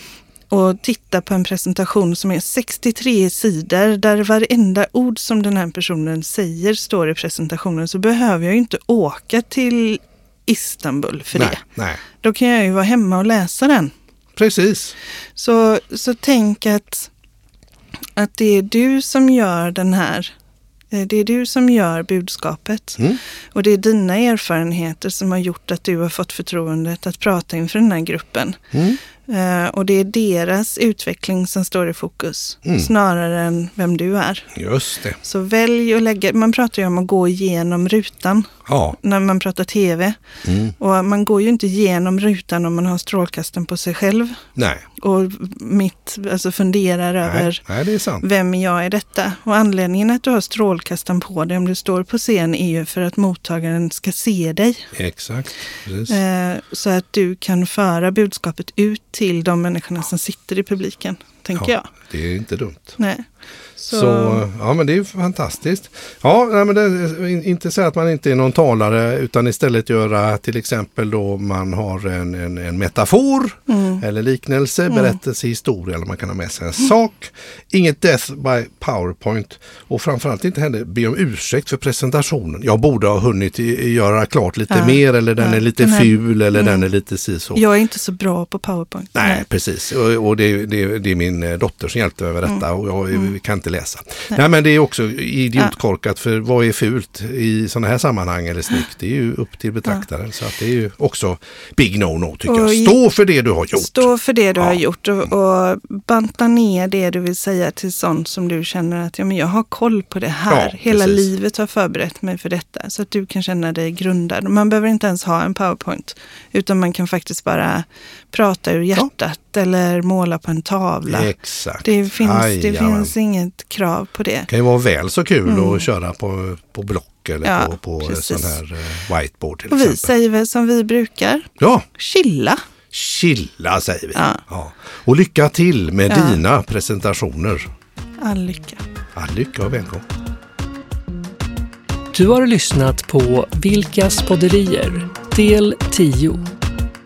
och titta på en presentation som är 63 sidor där varenda ord som den här personen säger står i presentationen så behöver jag inte åka till Istanbul för nej, det. Nej. Då kan jag ju vara hemma och läsa den. Precis. Så, så tänk att, att det är du som gör den här eh, det är du som gör budskapet. Mm. Och det är dina erfarenheter som har gjort att du har fått förtroendet att prata inför den här gruppen. Mm. Uh, och det är deras utveckling som står i fokus, mm. snarare än vem du är. Just det. Så välj att lägga, man pratar ju om att gå igenom rutan ja. när man pratar tv. Mm. Och man går ju inte igenom rutan om man har strålkastaren på sig själv. Nej. Och mitt, alltså funderar Nej. över Nej, det är sant. vem jag är detta. Och anledningen att du har strålkastaren på dig om du står på scen är ju för att mottagaren ska se dig. Exakt. Uh, så att du kan föra budskapet ut till de människorna som sitter i publiken, tänker ja, jag. Det är inte dumt. Nej. Så... så... ja men det är fantastiskt. Ja, nej, men det, inte säga att man inte är någon talare utan istället göra till exempel då man har en, en, en metafor mm. eller liknelse, mm. berättelse, historia eller man kan ha med sig en mm. sak. Inget death by powerpoint och framförallt inte heller be om ursäkt för presentationen. Jag borde ha hunnit göra klart lite ja. mer eller den ja. är lite den ful eller den mm. är lite si så. Jag är inte så bra på powerpoint. Nej, nej. precis och, och det, det, det, är min eh, dotter som hjälpte mig med detta mm. och jag mm. kan inte läsa. Nej. Nej. men det är också idiotkorkat för vad är fult i sådana här sammanhang eller snyggt? Det är ju upp till betraktaren. Ja. Så att det är ju också big no-no tycker och jag. Stå för det du har gjort. Stå för det du ja. har gjort och, och, banta ner det du vill säga till sånt som du känner att ja, men jag har koll på det här. Ja, Hela precis. livet har förberett mig för detta. Så att du kan känna dig grundad. Man behöver inte ens ha en powerpoint. Utan man kan faktiskt bara prata ur hjärtat eller måla på en tavla. Exakt. Det finns, det finns inget krav på det. Det kan ju vara väl så kul mm. att köra på, på block eller ja, på, på sån här eh, whiteboard till Och exempel. vi säger väl som vi brukar. Ja. Chilla. Chilla säger vi. Ja. ja. Och lycka till med ja. dina presentationer. All lycka. All lycka och välkommen. Du har lyssnat på Vilkas podderier, del 10.